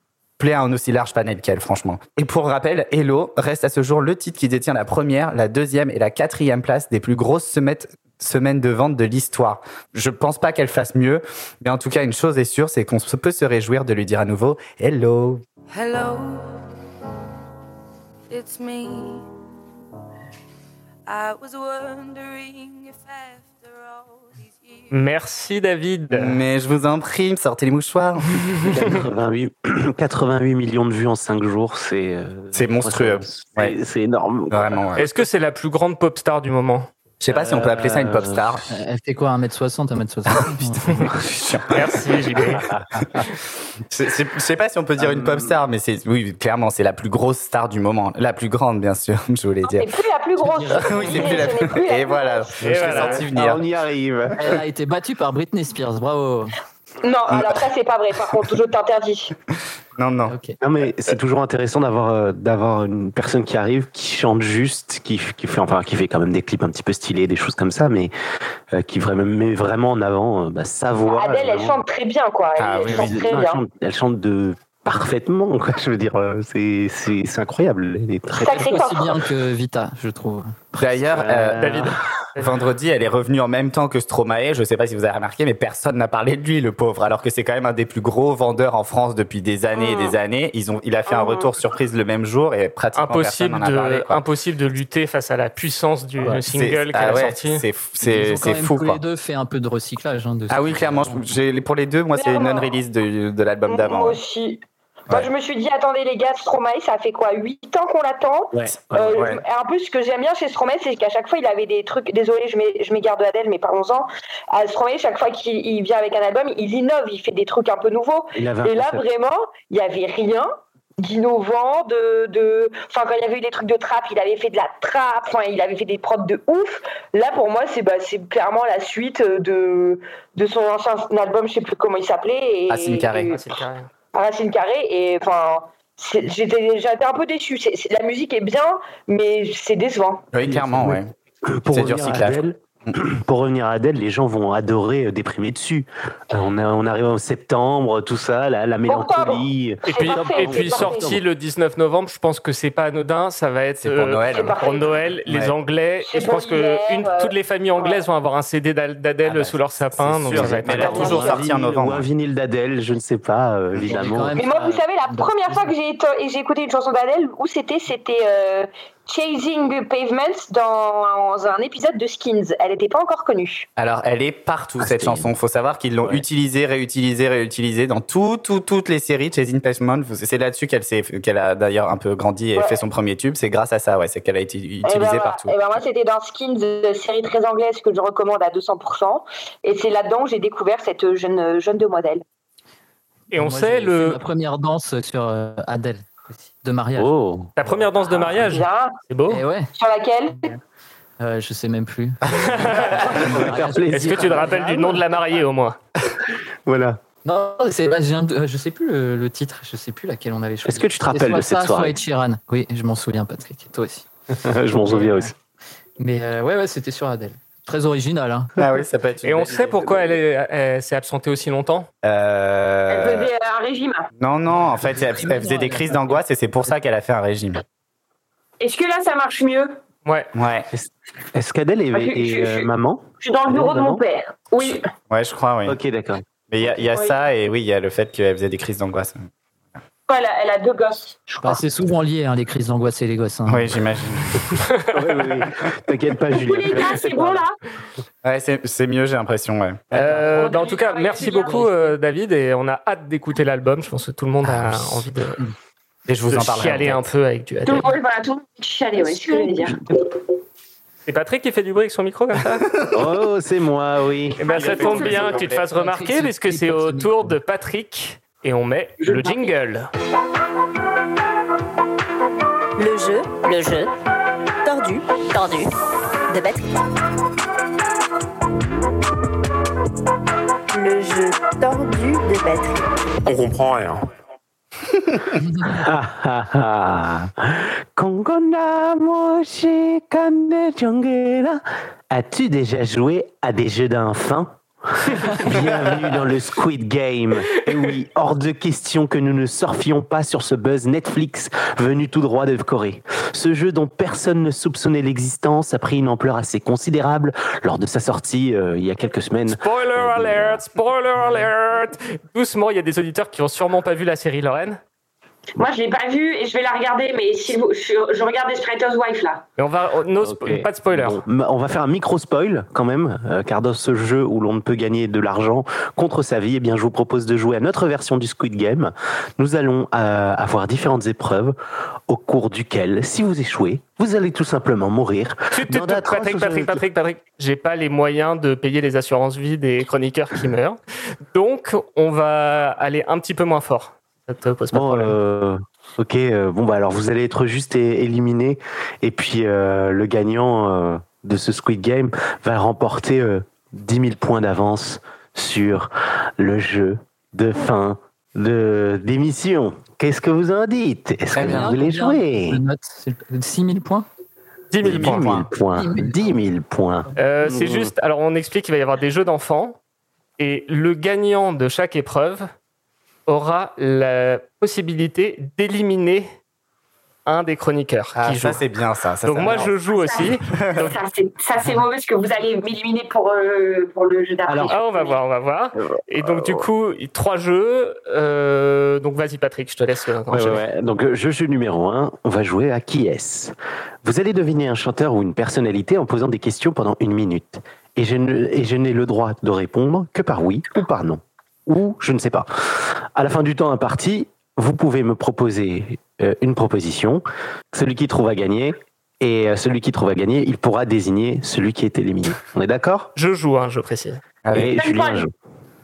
plaît à un aussi large panel qu'elle, franchement. Et pour rappel, Hello reste à ce jour le titre qui détient la première, la deuxième et la quatrième place des plus grosses semaines semaines de vente de l'histoire. Je pense pas qu'elle fasse mieux, mais en tout cas, une chose est sûre, c'est qu'on se- peut se réjouir de lui dire à nouveau Hello. Hello, it's me. I was wondering if after all these years. Merci, David. Mais je vous en prie, sortez les mouchoirs. 88, 88 millions de vues en 5 jours, c'est. euh, C'est monstrueux. C'est Ouais. c'est énorme. Vraiment, ouais. Est-ce que c'est la plus grande pop star du moment Je sais pas si on peut appeler ça une pop star. Elle fait quoi, 1m60, Oh, 1m60 Merci, JB. Je je- je sais pas si on peut dire une pop star, mais c'est oui, clairement, c'est la plus grosse star du moment, la plus grande, bien sûr, je voulais dire. C'est plus la plus grosse. Oui, c'est plus la Je n'ai plus. Et voilà, je l'ai voilà. senti Ah, venir. on y arrive. Elle a été battue par Britney Spears, bravo. Non, alors ça, c'est pas vrai. Par contre, je t'interdis. Non, non. Ok. Non mais c'est toujours intéressant d'avoir euh, d'avoir une personne qui arrive, qui chante juste, qui, qui fait enfin qui fait quand même des clips un petit peu stylés, des choses comme ça, mais euh, qui vraiment met vraiment en avant euh, bah, sa voix. Adèle, elle vraiment. chante très bien, quoi. Elle, Ah elle oui, chante Non, très elle, bien. chante, elle chante de parfaitement quoi. Je veux dire, euh, c'est c'est c'est incroyable. Elle est très Sacré Aussi corps. bien que Vita, je trouve. D'ailleurs, euh, David. vendredi, elle est revenue en même temps que Stromae. Je sais pas si vous avez remarqué, mais personne n'a parlé de lui, le pauvre. Alors que c'est quand même un des plus gros vendeurs en France depuis des années et des Ah. années. Ils ont, il a fait un retour surprise le même jour et pratiquement Impossible personne n'en a parlé. de, quoi. impossible de lutter face à la puissance du Ouais, c'est- single qu'elle ah a ouais, sorti. c'est- Ils C'est ont quand c'est même fou, tous quoi. les deux fait un peu de recyclage. hein, de Ah ce- oui, clairement. je- j'ai- pour les deux, moi, c'est une Clairement. non-release de, de l'album Moi d'avant. ouais. aussi. Moi, Ouais. je me suis dit, attendez les gars, Stromae, ça fait quoi 8 ans qu'on l'attend Ouais. Euh, Ouais. je- Un peu ce que j'aime bien chez Stromae, c'est qu'à chaque fois, il avait des trucs. Désolé, je mets- je m'égare de Adèle, mais parlons-en. À Stromae, chaque fois qu'il il vient avec un album, il innove, il fait des trucs un peu nouveaux. Il Ah, avait un Et là, concept. vraiment, il n'y avait rien d'innovant, de, de... Enfin, quand il y avait eu des trucs de trap, il avait fait de la trap, enfin, il avait fait des prods de ouf. Là, pour moi, c'est bah, c'est clairement la suite euh, de, de son ancien album, je sais plus comment il s'appelait. et- Racine Carrée. et- Ah, c'est carré. à Racine Carrée, et enfin... c'est- J'étais j'étais un peu déçue. C'est- c'est- la musique est bien, mais c'est décevant. Oui, clairement, ouais. pour C'est du revenir, à recyclage. Adèle, pour revenir à Adèle, les gens vont adorer euh, déprimer dessus. Euh, on, a- on arrive en septembre, tout ça, la, la mélancolie. Et puis, parfait, et puis c'est parfait. sorti le 19 novembre, je pense que c'est pas anodin, ça va être C'est pour euh, Noël. c'est hein. parfait. pour Noël, les Ouais. Anglais, C'est et je pense pour que l'hiver, une- euh, toutes les familles anglaises vont avoir un CD d'Al- d'Adèle Ah bah, sous leur sapin, c'est donc sûr, ça va être mais elle a incroyable. toujours Ou un sorti en vinyle- Ou novembre. un vinyle d'Adèle, je ne sais pas, euh, évidemment. Mais moi, vous savez, la première fois que j'ai été- j'ai écouté une chanson d'Adèle, où c'était C'était euh, Chasing Pavements dans un épisode de Skins. Elle n'était pas encore connue. Alors, elle est partout, Ah, cette c'est- chanson. Faut savoir qu'ils l'ont Ouais. utilisée, réutilisée, réutilisée dans tout, tout, toutes les séries de chez Depeche Mode. C'est là-dessus qu'elle s'est, qu'elle a d'ailleurs un peu grandi et Ouais. fait son premier tube. C'est grâce à ça, ouais. C'est qu'elle a été utilisée Eh ben, voilà. partout. Eh ben, moi, c'était dans Skins, euh, série très anglaise que je recommande à 200%. Et c'est là-dedans que j'ai découvert cette euh, jeune, jeune demoiselle. Et on Moi, sait j'ai fait le, Ma première danse sur euh, Adèle, aussi, de mariage. Oh, la première danse de mariage, Bien, c'est beau. Et ouais, Hein, sur laquelle euh, je sais même plus. faire Est-ce plaisir. que tu te rappelles du nom de la mariée au moins Voilà. Non, c'est bah, j'ai un- euh, je sais plus le, le titre, je sais plus laquelle on avait choisi. Est-ce que tu te C'est rappelles soit de cette ça, Soit soirée Ed Sheeran. Oui, je m'en souviens, Patrick, toi aussi. Je m'en souviens aussi. Mais euh, ouais, ouais, c'était sur Adèle. Très original, hein. ben. Ah oui, ça peut être une Et on belle sait idée. pourquoi elle est- elle s'est absentée aussi longtemps Euh, Elle faisait un régime. Non, non, en fait, elle, elle faisait des crises d'angoisse et c'est pour ça qu'elle a fait un régime. Est-ce que là, ça marche mieux Ouais. Ouais, Est-ce qu'Adèle est, Ah, je- est, je- euh, je- maman Je suis dans le Elle est bureau de maman mon père. Oui. ouais, je crois, oui. Ok, d'accord. Mais il y a, il y a Oui. ça et oui, il y a le fait qu'elle faisait des crises d'angoisse. Voilà, elle a deux gosses. Je Bah, crois. c'est souvent lié, hein, les crises d'angoisse et les gosses. hein. Oui, j'imagine. Ouais, ouais, ouais. T'inquiète pas, Coucou les Julien. gars, c'est bon là Ouais, c'est c'est mieux, j'ai l'impression, ouais. Euh, D'accord. bah, en tout cas, merci beaucoup euh, David, et on a hâte d'écouter l'album. Je pense que tout le monde a envie de, Ah, Et je vous de en parlerai. chialer un peu avec du Tout Adèle. le monde, voilà, tout le monde est chialé, ouais, c'est ce que je voulais dire. C'est Patrick qui fait du bruit avec son micro comme ça Oh, c'est moi, oui. Eh ben, ça tombe bien que tu te fasses remarquer, puisque c'est au tour de Patrick. Et on met le jingle. Le jeu, le jeu, tordu, tordu, de bête. Le jeu tordu de bête. On comprend rien. Ah, ah, ah. Kongona moshi kane jongera. As-tu déjà joué à des jeux d'enfants Bienvenue dans le Squid Game. Et oui, hors de question que nous ne surfions pas sur ce buzz Netflix venu tout droit de Corée. Ce jeu dont personne ne soupçonnait l'existence a pris une ampleur assez considérable lors de sa sortie euh, il y a quelques semaines. Spoiler alert, spoiler alert Doucement, il y a des auditeurs qui ont sûrement pas vu la série Lorraine. Moi, je l'ai pas vue et je vais la regarder, mais si vous- je, je regarde Desperate Wife là. Et on va, on- no spo- pas de spoiler. Bon, on va faire un micro spoil quand même, euh, car dans ce jeu où l'on ne peut gagner de l'argent contre sa vie, eh bien, je vous propose de jouer à notre version du Squid Game. Nous allons euh, avoir différentes épreuves au cours duquel, si vous échouez, vous allez tout simplement mourir. Tut, tut, tut, Patrick, Patrick, Patrick, Patrick, j'ai pas les moyens de payer les assurances vie des chroniqueurs qui meurent. Donc, on va aller un petit peu moins fort. Ça te pose pas de Bon, problème. euh, ok, euh, bon, bah alors vous allez être juste é- éliminé, et puis euh, le gagnant euh, de ce Squid Game va remporter euh, 10 000 points d'avance sur le jeu de fin de d'émission. Qu'est-ce que vous en dites Est-ce que vous voulez jouer Je note, c'est 6000 points 10 000 points. 10 000 points. Euh, c'est Mmh. juste, alors on explique qu'il va y avoir des jeux d'enfants et le gagnant de chaque épreuve aura la possibilité d'éliminer un des chroniqueurs. Ah, qui ça joue. c'est bien ça. ça Donc ça moi m'énerve. je joue aussi. Ça, c'est- ça, c'est mauvais parce que vous allez m'éliminer pour, euh, pour le jeu d'après. Alors, Ah, on va voir, on va voir. Et donc Euh, du coup, il- trois jeux. Euh, donc vas-y Patrick, je te laisse. euh, Ouais, enchaîner. ouais, ouais. Donc, euh, jeu, jeu numéro 1, on va jouer à qui est-ce Vous allez deviner un chanteur ou une personnalité en posant des questions pendant une minute. Et je ne- et je n'ai le droit de répondre que par oui ou par non. Ou je ne sais pas. À la fin du temps imparti, vous pouvez me proposer euh, une proposition. Celui qui trouve à gagner, et euh, celui qui trouve à gagner, il pourra désigner celui qui est éliminé. On est d'accord Je joue, hein, je précise. Et Allez. Julien joue.